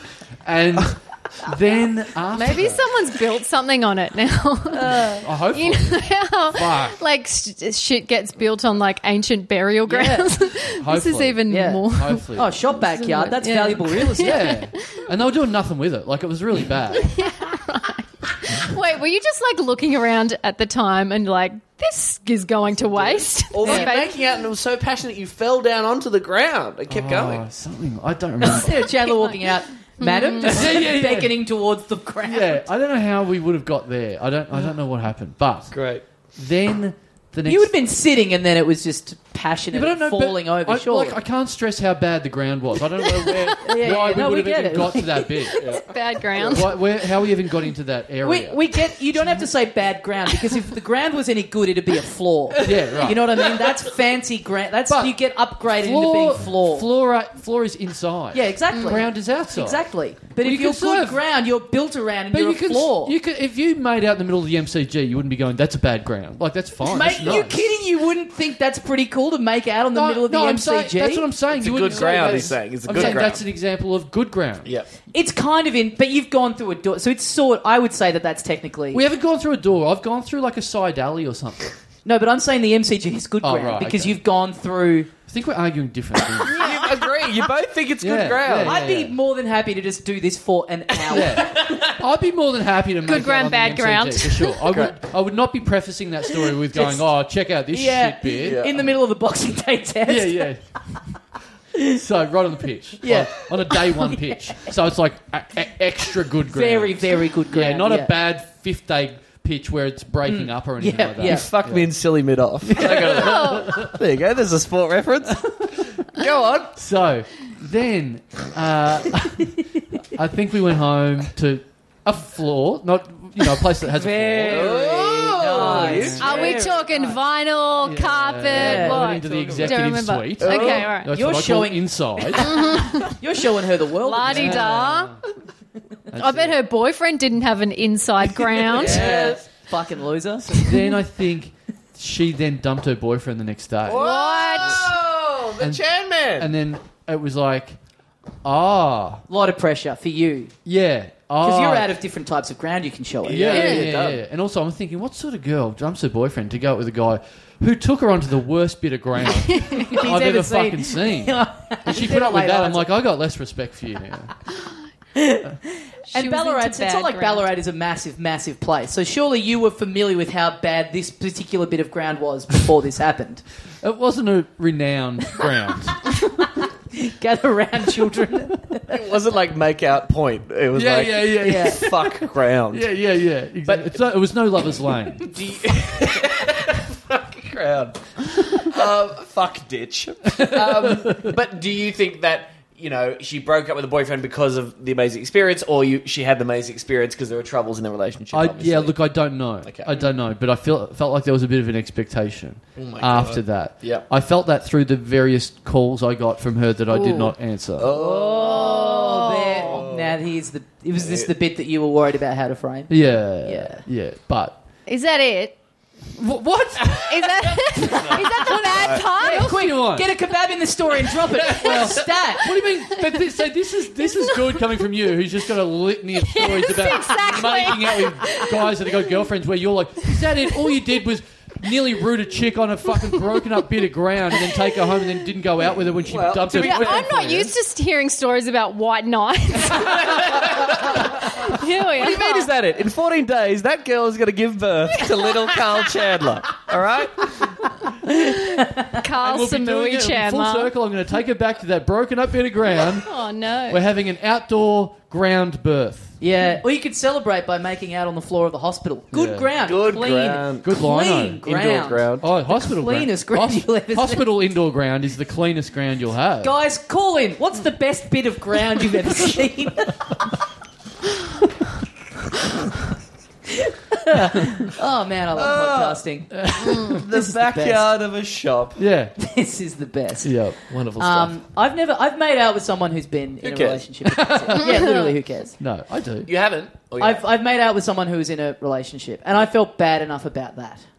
and then after Maybe that- oh, someone's built something on it now. I hope You know how Fuck. like sh- shit gets built on like ancient burial Yeah. grounds. this is Hopefully. even Yeah. more. hopefully. oh, shop backyard. That's valuable real estate. yeah. And they were doing nothing with it. Like it was really bad. Wait, were you just like looking around at the time and like this is going to waste. Or This yeah. baby- making out and it was so passionate you fell down onto the ground and kept Oh, going. something I don't remember. Chandler walking out, madam, just Mm. Yeah, yeah, yeah. beckoning towards the crowd. yeah, I don't know how we would have got there. I don't. I don't know what happened. But Great. then the next. You would have been sitting, and then it was just passionate Yeah, but I and don't know, but falling over. I, Sure, like, I can't stress how bad the ground was. I don't know where, yeah, why yeah. we No, would we have get even it. got to that bit. bad ground. Why, where, how we even got into that area? We, we get you don't have to say bad ground because if the ground was any good it'd be a floor. Yeah, right. You know what I mean? That's fancy ground. That's But you get upgraded into floor, being floor. Floor, floor is inside. Yeah, exactly. Ground is outside. Exactly. But Well, you if you're can good serve. ground, you're built around and But you're you a could, floor. you could, if you made out in the middle of the MCG, you wouldn't be going. That's a bad ground. Like that's fine. Mate, that's you nice. kidding? You wouldn't think that's pretty cool to make out in the No, middle of no, the I'm MCG. saying- that's what I'm saying. It's you a wouldn't good say ground, that. he's saying. It's a I'm good saying ground. That's an example of good ground. Yeah. it's kind of in, but you've gone through a door, so it's sort. I would say that that's technically We haven't gone through a door. I've gone through like a side alley or something. no. But I'm saying the MCG is good Oh, ground right, because okay. you've gone through. I think we're arguing different things. You agree. You both think it's Yeah, good ground. yeah. I'd be more than happy to just do this for an hour. Yeah. I'd be more than happy to make Good it ground, on the bad MCG, ground. for sure. I would. I would not be prefacing that story with going, Just- "Oh, check out this Yeah. shit bit." in the middle of a Boxing Day test. Yeah, yeah. so right on the pitch. Yeah. On, on a day one pitch. So it's like a, a- extra good ground. Very, very good ground. Mm. yeah, not a bad fifth day pitch where it's breaking up or anything Yeah, like that. yeah. Fuck me in silly mid off. there you go. There's a sport reference. go on. So then, uh, I think we went home to a floor, not you know a place that has a Very floor. nice. Are we talking vinyl, carpet? Yeah. What? I went into the Don't executive remember. suite. Okay, all right. That's You're what I call showing- inside. You're showing her the world. La di da. I bet her boyfriend didn't have an inside ground. Yeah. Fucking loser. then I think she then dumped her boyfriend the next day. What? Oh, the And- Chan Man. and then it was like, ah, A lot of pressure for you yeah, because ah, you're out of different types of ground you can show her. yeah, yeah, Yeah. yeah, yeah, yeah. And also, I'm thinking, what sort of girl dumps her boyfriend to go out with a guy who took her onto the worst bit of ground I've ever ever seen. fucking seen? And she He's put ever up with laid that. eyes I'm like, I got less respect for you now. and Ballarat, it's not like Ballarat is a massive, massive place. So surely you were familiar with how bad this particular bit of ground was before this happened. It wasn't a renowned ground. Gather around, children. It wasn't like make out point. It was yeah, like yeah, yeah, yeah, Yeah. fuck ground. yeah, yeah, yeah. Exactly. But it's not, it was no lovers' lane. Do you- fuck ground. Um, fuck ditch. Um, but do you think that you know she broke up with a boyfriend because of the amazing experience, or you she had the amazing experience because there were troubles in the relationship? I, obviously? yeah, look, I don't know. Okay. Oh I don't know, but I feel, felt like there was a bit of an expectation my God. after that. Yep. I felt that through the various calls I got from her that I did not answer. Oh, there. Now here's the. It was this the bit that you were worried about how to frame? Yeah, Yeah. yeah. But Is that it? what? Is that, is that the bad part? do you want? Get a kebab in the store and drop it. well, stat. What do you mean? But this, so this is this is good coming from you, who's just got a litany of stories about exactly. making out with guys that have got girlfriends. Where you're like, is that it? All you did was nearly root a chick on a fucking broken up bit of ground, and then take her home, and then didn't go out with her when she Well, dumped to her. be Yeah, boyfriend I'm for not you. used to hearing stories about white knives. Here we What do you mean is that it? In 14 days, that girl is going to give birth to little Carl Chandler. All right? Carl We'll be doing Samui it in full Chandler. circle. I'm going to take her back to that broken up bit of ground. Oh no. We're having an outdoor ground birth. Yeah, or you could celebrate by making out on the floor of the hospital. Good Yeah. ground, Good clean, ground. Good clean lino. ground. Indoor ground. Oh, hospital cleanest ground. ground you'll ever see. hospital indoor ground is the cleanest ground you'll have. Guys, call in. What's the best bit of ground you've ever seen? oh man, I love podcasting. The backyard of a shop. Yeah, This is the best. yeah, wonderful Um, I've never, I've made out with someone who's been in a cares? relationship. yeah, literally, who cares? No, I do. You haven't? Oh, you I've, have. I've made out with someone who was in a relationship, and I felt bad enough about that.